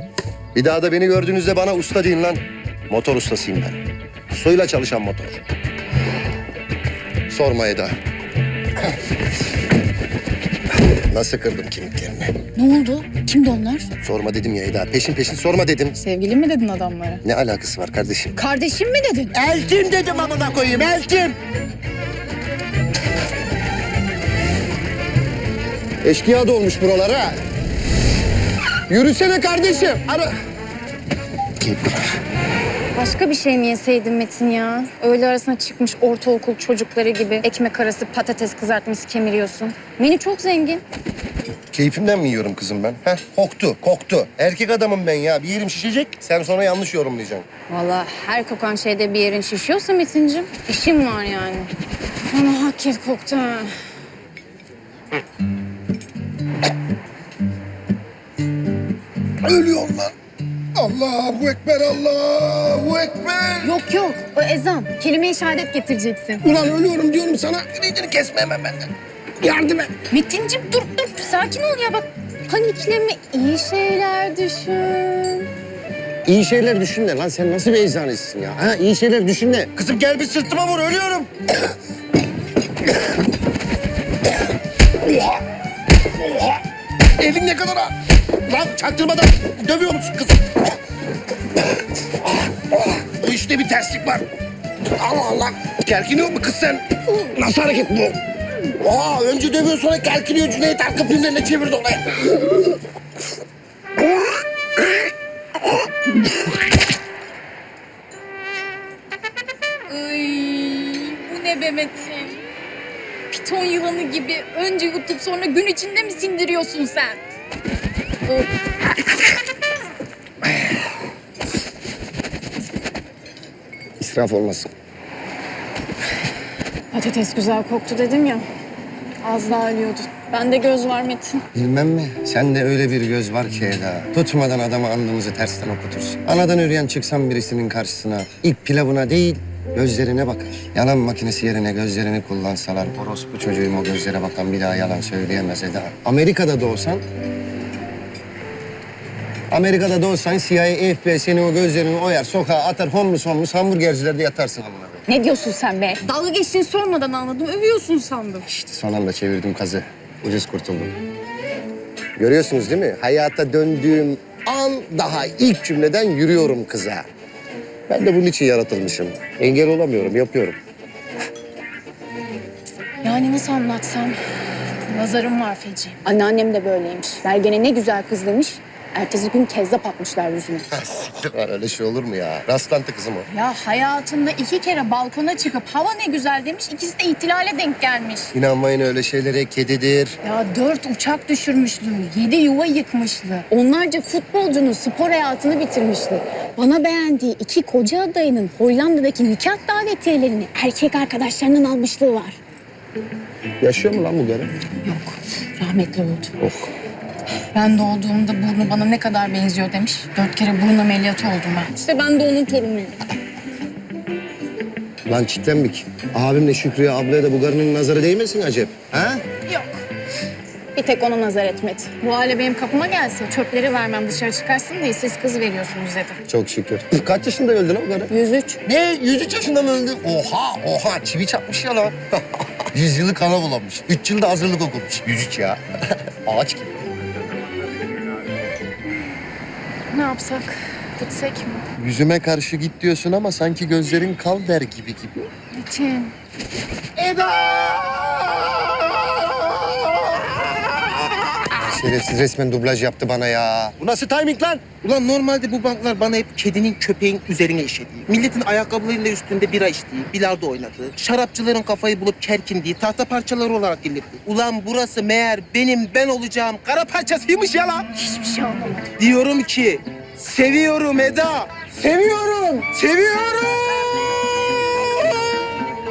Bir daha da beni gördüğünüzde bana usta deyin lan. Motor ustasıyım ben. Suyla çalışan motor. Sorma Eda. Nasıl kırdım kemiklerini? Ne oldu? Kimdi onlar? Sorma dedim ya Eda. Peşin peşin sorma dedim. Sevgilin mi dedin adamlara? Ne alakası var kardeşim? Kardeşim mi dedin? Eltim dedim amına koyayım eltim. Eşkıya dolmuş buralara. Yürüsene kardeşim. Ara. Başka bir şey mi yeseydin Metin ya? Öğle arasına çıkmış ortaokul çocukları gibi ekmek arası patates kızartması kemiriyorsun. Menü çok zengin. Keyfimden mi yiyorum kızım ben? Heh, koktu, koktu. Erkek adamım ben ya. Bir yerim şişecek. Sen sonra yanlış yorumlayacaksın. Vallahi her kokan şeyde bir yerin şişiyorsa Metin'cim işim var yani. Ama hakik koktu ha. Ölüyorum lan. Allahu Ekber, Allahu Ekber. Yok yok o ezan. Kelime-i şehadet getireceksin. Ulan ölüyorum diyorum sana. Ümidini kesme hemen benden. Yardım et. Metin'cim dur dur sakin ol ya bak. Panikleme iyi şeyler düşün. İyi şeyler düşünme lan. Sen nasıl bir eczanesin ya? Ha? İyi şeyler düşünme. Kızım gel bir sırtıma vur. Ölüyorum. Elin ne kadar ha? Lan çaktırmadan dövüyor musun kızım? Bu işte bir terslik var. Allah Allah. Kerkiniyor mu kız sen? Nasıl hareket bu? Oha önce dövüyor sonra kerkiniyor. Cüneyt arka filmlerine çevirdi olayı. Gibi önce yutup sonra gün içinde mi sindiriyorsun sen? İsraf olmasın. Patates güzel koktu dedim ya. Az daha ölüyordu. Bende göz var Metin. Bilmem mi? Sen de öyle bir göz var ki Eda. Tutmadan adama andımızı tersten okutursun. Anadan üreyen çıksan birisinin karşısına ilk pilavına değil gözlerine bakar. Yalan makinesi yerine gözlerini kullansalar orospu çocuğum o gözlere bakan bir daha yalan söyleyemez Eda. Amerika'da doğsan Amerika'da doğsan CIA, FBI seni o gözlerini oyar, sokağa atar, homeless homeless hamburgercilerde yatarsın amına koyayım. Ne diyorsun sen be? Dalga geçtiğini sormadan anladım. Övüyorsun sandım. İşte son anda çevirdim kazı. Ucuz kurtuldum. Görüyorsunuz değil mi? Hayata döndüğüm an daha ilk cümleden yürüyorum kıza. Ben de bunun için yaratılmışım. Engel olamıyorum, yapıyorum. Yani nasıl anlatsam? Nazarım var feci. Anneannem de böyleymiş. Vergene ne güzel kız demiş. Ertesi gün kezzap atmışlar yüzüne. Var öyle şey olur mu ya? Rastlantı kızım o. Ya hayatında iki kere balkona çıkıp hava ne güzel demiş. İkisi de ihtilale denk gelmiş. İnanmayın öyle şeylere kedidir. Ya dört uçak düşürmüşlü, yedi yuva yıkmışlı. Onlarca futbolcunun spor hayatını bitirmişti. Bana beğendiği iki koca adayının Hollanda'daki nikah davetiyelerini erkek arkadaşlarından almışlığı var. Yaşıyor mu lan bu garı? Yok, rahmetli oldu. Oh. Ben doğduğumda burnu bana ne kadar benziyor demiş. Dört kere burun ameliyatı oldum ben. İşte ben de onun torunuyum. Lan çitlenmik. Abimle Şükrü'ye ablaya da bu garının nazarı değmesin acep. Ha? Yok. Bir tek ona nazar etmedi. Bu hale benim kapıma gelse çöpleri vermem dışarı çıkarsın diye siz kız veriyorsunuz dedi. Çok şükür. Kaç yaşında öldü lan bu garı? 103. Ne? 103 yaşında mı öldü? Oha, oha. Çivi çakmış ya lan. 100 yılı kana bulamış. 3 yılda hazırlık okumuş. 103 ya. Ağaç gibi. Ne yapsak? Gitsek mi? Yüzüme karşı git diyorsun ama sanki gözlerin kal der gibi gibi. Metin. Şerefsiz resmen dublaj yaptı bana ya. Bu nasıl timing lan? Ulan normalde bu banklar bana hep kedinin köpeğin üzerine işediği, milletin ayakkabılarıyla üstünde bira içtiği, bilardo oynadığı, şarapçıların kafayı bulup kerkindiği tahta parçaları olarak dinletti. Ulan burası meğer benim ben olacağım kara parçasıymış ya lan. Hiçbir şey anlamadım. Diyorum ki seviyorum Eda. Seviyorum. Seviyorum.